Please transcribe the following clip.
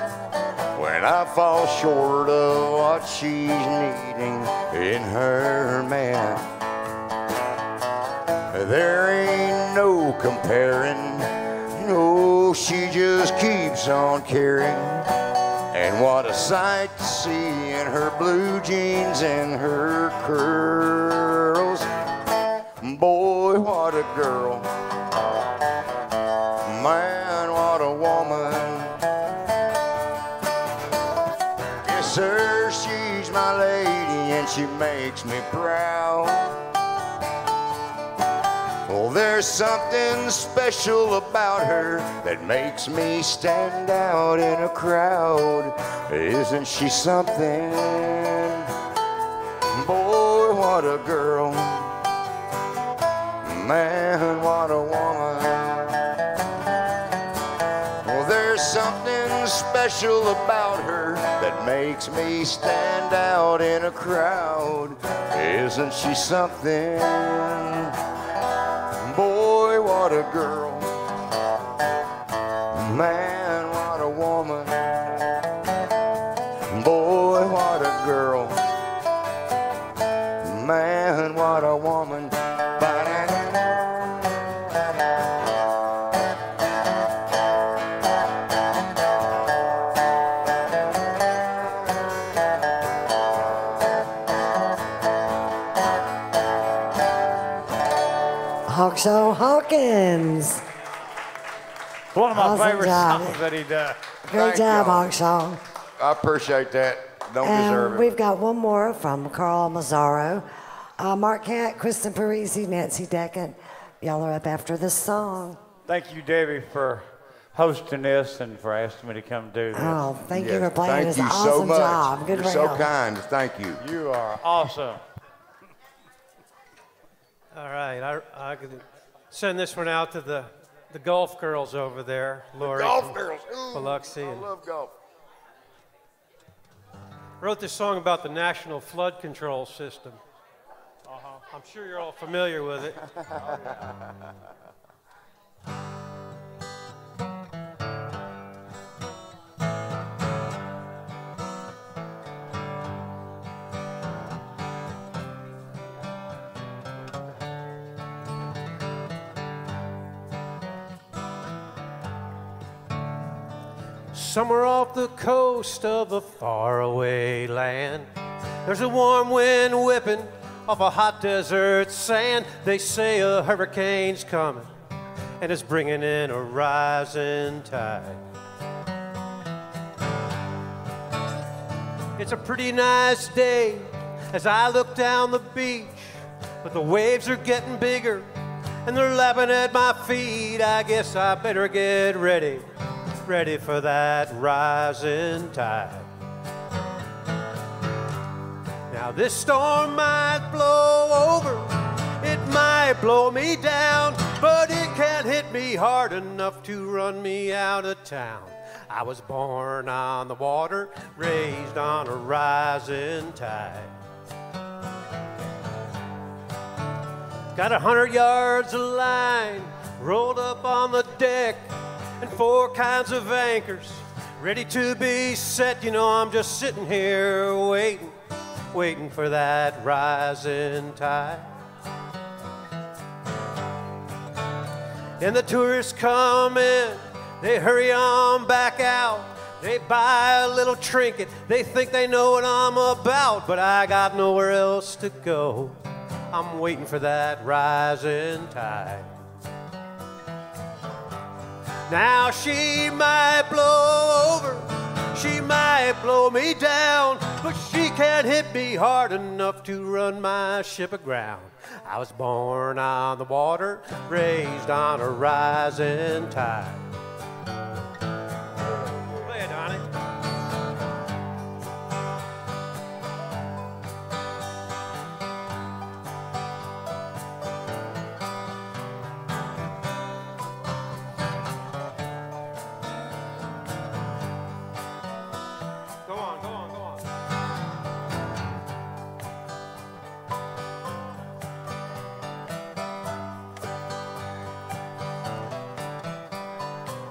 When I fall short of what she's needing in her man, there ain't no comparing. No, she just keeps on caring. And what a sight to see in her blue jeans and her curls. Boy, what a girl. Man, what a woman. Yes, sir, she's my lady and she makes me proud. Well, there's something special about her that makes me stand out in a crowd. Isn't she something? Boy, what a girl. Man, what a woman. Well, there's something special about her that makes me stand out in a crowd. Isn't she something? Boy, what a girl. Hawkins. One of my Awesome favorite job. songs that he does. Great Thank job, y'all. I appreciate that. Don't deserve And it. we've got one more from Carl Massaro. Uh, Mark Cat, Kristen Parisi, Nancy Deckett. Y'all are up after this song. Thank you, Debbie, for hosting this and for asking me to come do this. Oh, thank you for playing Thank this you awesome so much. job. Good You're so round. kind. Thank you. You are awesome. All right, I, I could send this one out to the, the golf girls over there, Lori. Golf from girls. Ooh, Biloxi. I love golf. wrote this song about the National Flood Control System. Uh-huh. I'm sure you're all familiar with it. somewhere off the coast of a faraway land. There's a warm wind whipping off a hot desert sand. They say a hurricane's coming and it's bringing in a rising tide. It's a pretty nice day as I look down the beach, but the waves are getting bigger and they're lapping at my feet. I guess I better get ready, ready for that rising tide. Now, this storm might blow over, it might blow me down, but it can't hit me hard enough to run me out of town. I was born on the water, raised on a rising tide. Got a hundred yards of line rolled up on the deck, and four kinds of anchors ready to be set. You know, I'm just sitting here waiting, waiting for that rising tide. And the tourists come in, they hurry on back out. They buy a little trinket, they think they know what I'm about, but I got nowhere else to go. I'm waiting for that rising tide. Now she might blow over, she might blow me down, but she can't hit me hard enough to run my ship aground. I was born on the water, raised on a rising tide.